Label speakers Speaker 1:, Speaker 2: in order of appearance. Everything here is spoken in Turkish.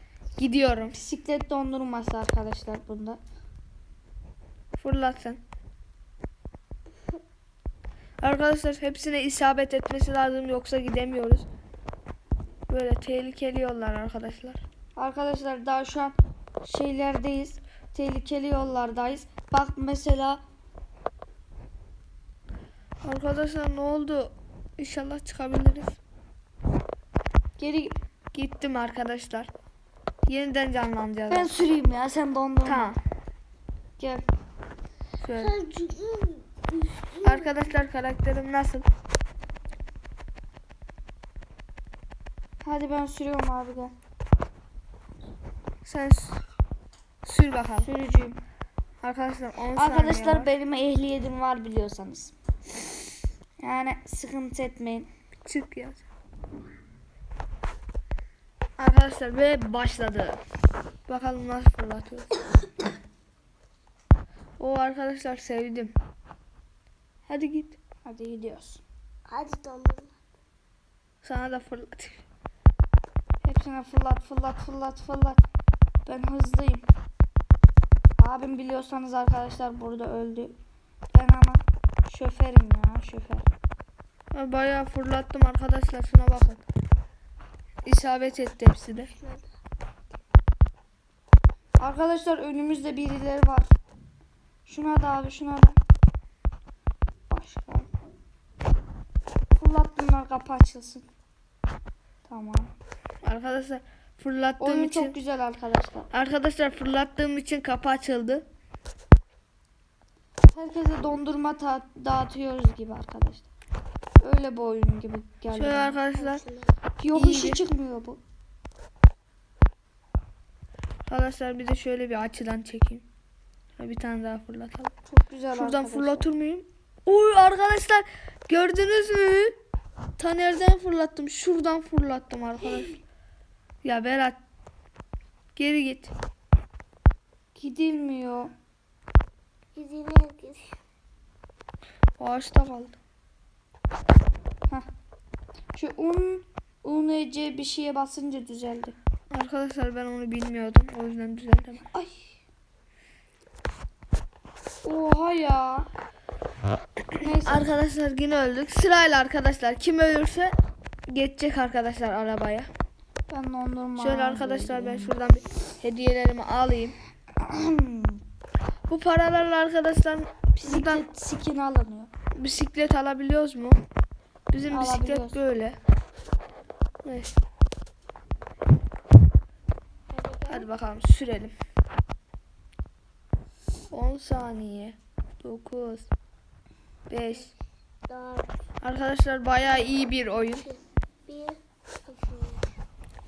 Speaker 1: gidiyorum.
Speaker 2: Bisiklet dondurması arkadaşlar bunda.
Speaker 1: Fırlatsın. Arkadaşlar hepsine isabet etmesi lazım yoksa gidemiyoruz. Böyle tehlikeli yollar arkadaşlar.
Speaker 2: Arkadaşlar daha şu an şeylerdeyiz. Tehlikeli yollardayız. Bak mesela
Speaker 1: Arkadaşlar ne oldu? İnşallah çıkabiliriz.
Speaker 2: geri
Speaker 1: Gittim arkadaşlar. Yeniden canlanacağız.
Speaker 2: ben süreyim ya sen dondurma.
Speaker 1: Tamam.
Speaker 2: Gel.
Speaker 1: Şöyle. Arkadaşlar karakterim nasıl?
Speaker 2: Hadi ben sürüyorum abi gel.
Speaker 1: Sen sür bakalım.
Speaker 2: Sürücüyüm.
Speaker 1: Arkadaşlar 10 saniye
Speaker 2: Arkadaşlar
Speaker 1: var.
Speaker 2: benim ehliyetim var biliyorsanız. Yani sıkıntı etmeyin.
Speaker 1: çık ya. Arkadaşlar ve başladı. Bakalım nasıl fırlatıyor. O arkadaşlar sevdim. Hadi git.
Speaker 2: Hadi gidiyoruz.
Speaker 3: Hadi dondurma.
Speaker 1: Sana da fırlat.
Speaker 2: Hepsine fırlat fırlat fırlat fırlat. Ben hızlıyım. Abim biliyorsanız arkadaşlar burada öldü. Ben ama şoförüm ya şoför.
Speaker 1: Ben Bayağı fırlattım arkadaşlar şuna bakın. İsabet etti hepsi de.
Speaker 2: Arkadaşlar önümüzde birileri var. Şuna da abi şuna da. Başka. Fırlat bunlar kapı açılsın. Tamam.
Speaker 1: Arkadaşlar fırlattığım
Speaker 2: Oyun
Speaker 1: için
Speaker 2: çok güzel arkadaşlar.
Speaker 1: Arkadaşlar fırlattığım için kapı açıldı.
Speaker 2: Herkese dondurma dağıtıyoruz gibi arkadaşlar. Öyle bir oyun gibi geldi.
Speaker 1: Şöyle
Speaker 2: bana.
Speaker 1: arkadaşlar.
Speaker 2: Yokuşu
Speaker 1: İyi.
Speaker 2: çıkmıyor bu.
Speaker 1: Arkadaşlar bir de şöyle bir açıdan çekeyim. Bir tane daha fırlatalım.
Speaker 2: Çok güzel
Speaker 1: Şuradan
Speaker 2: arkadaşlar.
Speaker 1: fırlatır mıyım? Oy arkadaşlar gördünüz mü? Ta nereden fırlattım? Şuradan fırlattım arkadaşlar. Ya Berat. Geri git.
Speaker 2: Gidilmiyor.
Speaker 3: Yüzüne gir.
Speaker 1: Ağaçta kaldı.
Speaker 2: Şu un UNC bir şeye basınca düzeldi.
Speaker 1: Arkadaşlar ben onu bilmiyordum. O yüzden düzeltemem.
Speaker 2: Ay. Oha ya. Neyse.
Speaker 1: Arkadaşlar yine öldük. Sırayla arkadaşlar kim ölürse geçecek arkadaşlar arabaya.
Speaker 2: Ben dondurma
Speaker 1: Şöyle arkadaşlar ben şuradan bir hediyelerimi alayım. Bu paralarla arkadaşlar
Speaker 2: bisiklet skin alınıyor.
Speaker 1: Bisiklet alabiliyoruz mu? Bizim bisiklet böyle. Neyse. Hadi bakalım sürelim. 10 saniye. 9 5 Arkadaşlar bayağı iyi bir oyun.
Speaker 3: 1